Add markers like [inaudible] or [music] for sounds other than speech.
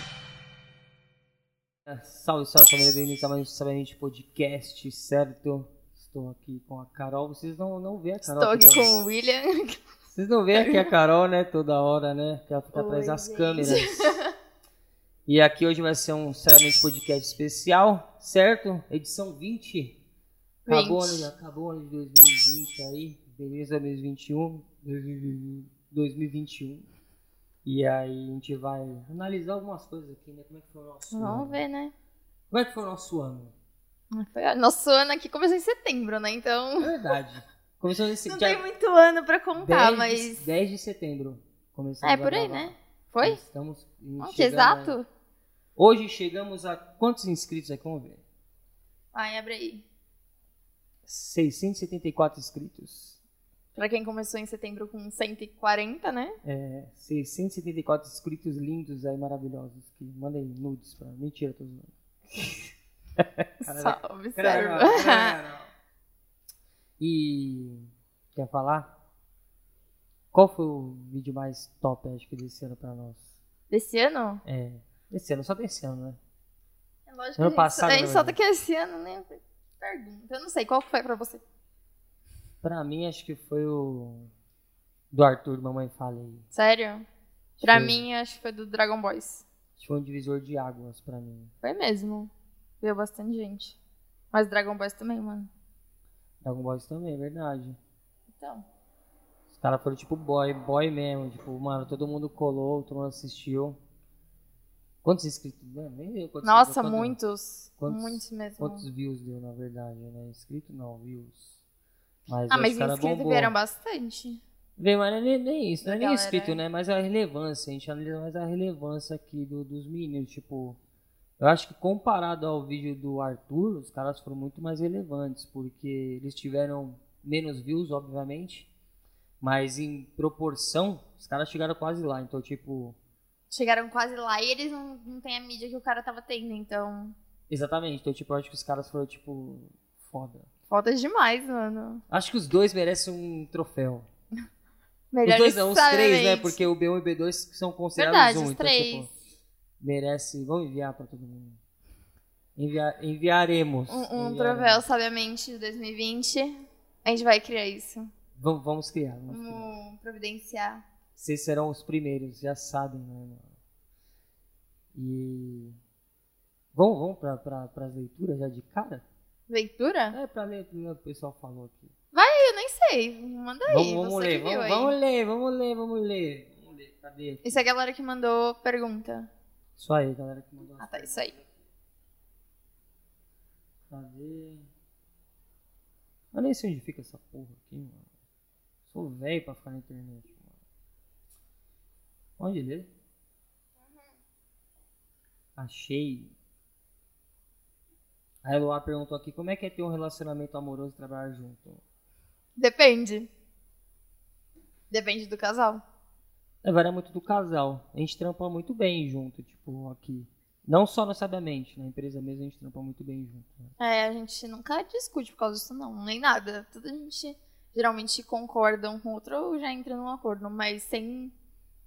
É, salve, salve família, bem-vindos a mais um Sabamente Podcast, certo? Estou aqui com a Carol, vocês não, não vê a Carol. Estou aqui porque- com o William. Vocês não veem [laughs] aqui a Carol, né, toda hora, né, que ela fica atrás Oi, das gente. câmeras. E aqui hoje vai ser um Sabamente Podcast especial, certo? Edição 20, acabou, 20. né, acabou ano de 2020 aí, beleza, 2021, 2021. E aí a gente vai analisar algumas coisas aqui, né, como é que foi o nosso... ano. Vamos ver, né? Como é que foi o nosso ano? Foi a- Nosso ano aqui começou em setembro, né? Então. Verdade. Começou nesse Não dia tem muito ano pra contar, 10 de- mas. 10 de setembro. Começou É, por aí, né? Foi? Estamos em- Ontem, chegando né? a- exato? Hoje chegamos a quantos inscritos aqui? Vamos ver. Ai, abre aí. 674 inscritos. Pra quem começou em setembro com 140, né? É, 674 inscritos lindos aí, maravilhosos. Que mandem nudes pra mim. Mentira, tô [laughs] zoando. Caralho. Salve, Caralho, [laughs] salve. caralho. E quer falar? Qual foi o vídeo mais top, acho que desse ano pra nós? Desse ano? É. Esse ano, só desse ano, né? É lógico Ano que passado, a gente, a gente na só tá verdade. aqui esse ano, né? Pergunta. Eu não sei qual que foi pra você. Pra mim, acho que foi o. Do Arthur, do mamãe falei. Sério? Pra Foi- mim, acho que foi do Dragon Boys. acho que Foi um divisor de águas pra mim. Foi mesmo. Veio bastante gente. Mas Dragon Boys também, mano. Dragon Boys também, é verdade. Então. Os caras foram tipo boy, boy mesmo. Tipo, mano, todo mundo colou, todo mundo assistiu. Quantos inscritos? Mano, nem eu quantos Nossa, quantos- muitos. quantos- muitos mesmo. Quantos views deu, na verdade, né? Inscrito não, views. Mas ah, os mas cara inscritos bombou. vieram bastante. Vem, mas não é nem, nem isso, não é nem Galera. escrito, né? Mas a relevância, a gente analisa mais a relevância aqui do- dos meninos, tipo. Eu acho que comparado ao vídeo do Arthur, os caras foram muito mais relevantes, porque eles tiveram menos views, obviamente, mas em proporção, os caras chegaram quase lá. Então, tipo, Chegaram quase lá e eles não, não têm a mídia que o cara tava tendo, então. exatamente. Então, tipo, eu acho que os caras foram, tipo, foda. Falta demais, mano. Acho que os dois merecem um troféu. Melhor os dois não, os três, né? Porque o B1 e o B2 são considerados Verdade, um. os então, três. tipo, merece. Vamos enviar pra todo mundo. Envia- enviaremos. Um, um Enviaremos. troféu, sabiamente, de 2020. A gente vai criar isso. Vamos, vamos criar. Vamos Um. criar. Vamos providenciar. Vocês serão os primeiros, já sabem, né? mano? E. Vamos, vamos pra, pra, pras leituras já de cara? Leitura? É, pra ler, o pessoal falou aqui. Eu nem sei. Manda aí. vamos vamos você ler, que viu vamos, aí. vamos ler, vamos ler, vamos ler. Vamos ler, cadê? Isso é a galera que mandou pergunta. Isso aí, galera que mandou. Ah, tá, isso aí. Cadê? Eu nem sei onde fica essa porra aqui, mano. Sou velho pra ficar na internet, mano. Onde é? lê? Achei. A Eloá perguntou aqui como é que é ter um relacionamento amoroso e trabalhar junto. Depende. Depende do casal. É, varia muito do casal. A gente trampa muito bem junto, tipo, aqui. Não só no Sabiamente, na empresa mesmo a gente trampa muito bem junto. né? É, a gente nunca discute por causa disso, não, nem nada. Tudo a gente geralmente concorda um com o outro ou já entra num acordo, mas sem,